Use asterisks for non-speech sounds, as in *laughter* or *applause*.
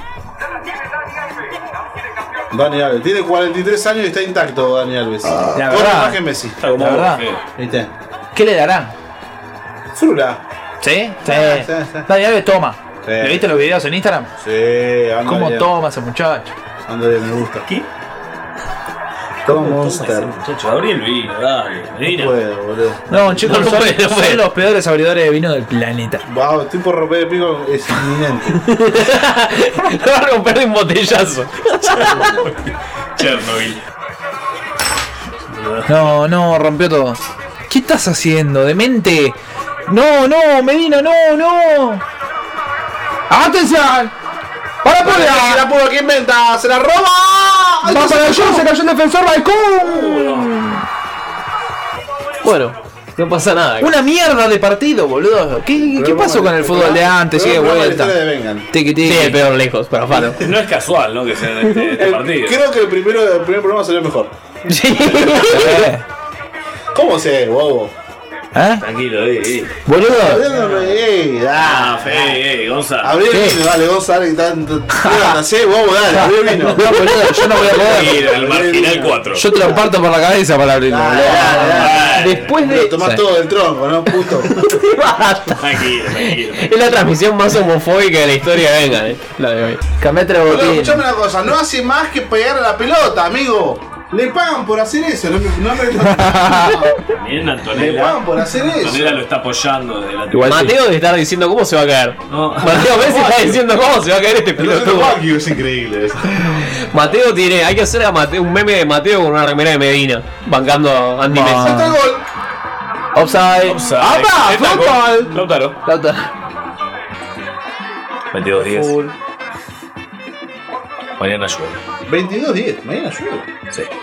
Dani Alves. Tiene 43 años y está intacto, Dani Alves. Ah. La Con verdad. imagen Messi. Está como La verdad. que- ¿Viste? ¿Qué le dará? Frula. ¿Sí? Sí. sí, sí. Dani Alves toma. Sí. ¿Le viste los videos en Instagram? Sí, anda ¿Cómo bien. toma ese muchacho? Anda bien, me gusta. ¿Qué? Toma Ese Monster. muchacho, abrí el vino, dale. Mira. Puedo, boludo. No, chicos, No, no son, puede, no son puede. los peores abridores de vino del planeta. Wow, el tipo romper el pico es inminente. *laughs* Lo va a romper de un botellazo. Chernobyl. No, no, rompió todo. ¿Qué estás haciendo, demente? No, no, Medina, no, no. ¡Atención! ¡Para ¡Se Puebla! la pudo que inventa! ¡Se la roba! ¡Ay, ¡Va no se para la allá! lleva! ¡Se cayó el defensor Balcón! Bueno, no pasa nada. Una mierda de partido, boludo. *laughs* ¿Qué, qué Pero pasó vamos con a- el fútbol de antes? pero Sigue vamos a la vuelta. historia de Vengan. Tiki, tiki. Sí, el peor lejos, pero *laughs* falo. No es casual, ¿no? Que sea de este, este El- partido. Eh, creo que el, primero, el primer programa salió mejor. Sí. Eh, ¿Cómo se bobo? *laughs* ¿Eh? Tranquilo, eh, eh. Boludo. Abriéndome, eh, da. Ah, Fede, eh, Gonza. Abrí el Sí. vino, dale, vos dale, tanto. Hacé, bobo, dale, abrí el vino. No, boludo, yo no voy a poder. Tranquilo, el marginal 4. Yo te lo parto por la cabeza para abrirlo, Dale, boludo. dale, dale. Después Lo de. tomás Sí. todo del tronco, ¿no, puto? *laughs* Basta. Tranquilo, tranquilo. Es la transmisión más homofóbica de la historia, venga, eh. La de hoy. Cambié tres Boludo, botines. escuchame una cosa, no hace más que pegar a la pelota, amigo. Le pagan por hacer eso, no me. No me Bien, le Antonella. pagan por hacer eso. Antonella lo está apoyando desde la Igual sí. Mateo debe estar diciendo cómo se va a caer. No. Mateo *laughs* Messi está diciendo cómo se va a caer este Entonces, piloto. fuck you, es increíble eso. Mateo tiene, hay que hacer a Mateo, un meme de Mateo con una remera de Medina, bancando a Andy Ma. Messi. Hasta el gol. Offside. Offside. ¡Apa! Está con ¡Fútbol! Lautaro. La otra. 22 10. Mañana llueve. 22-10, mañana llueve. Sí.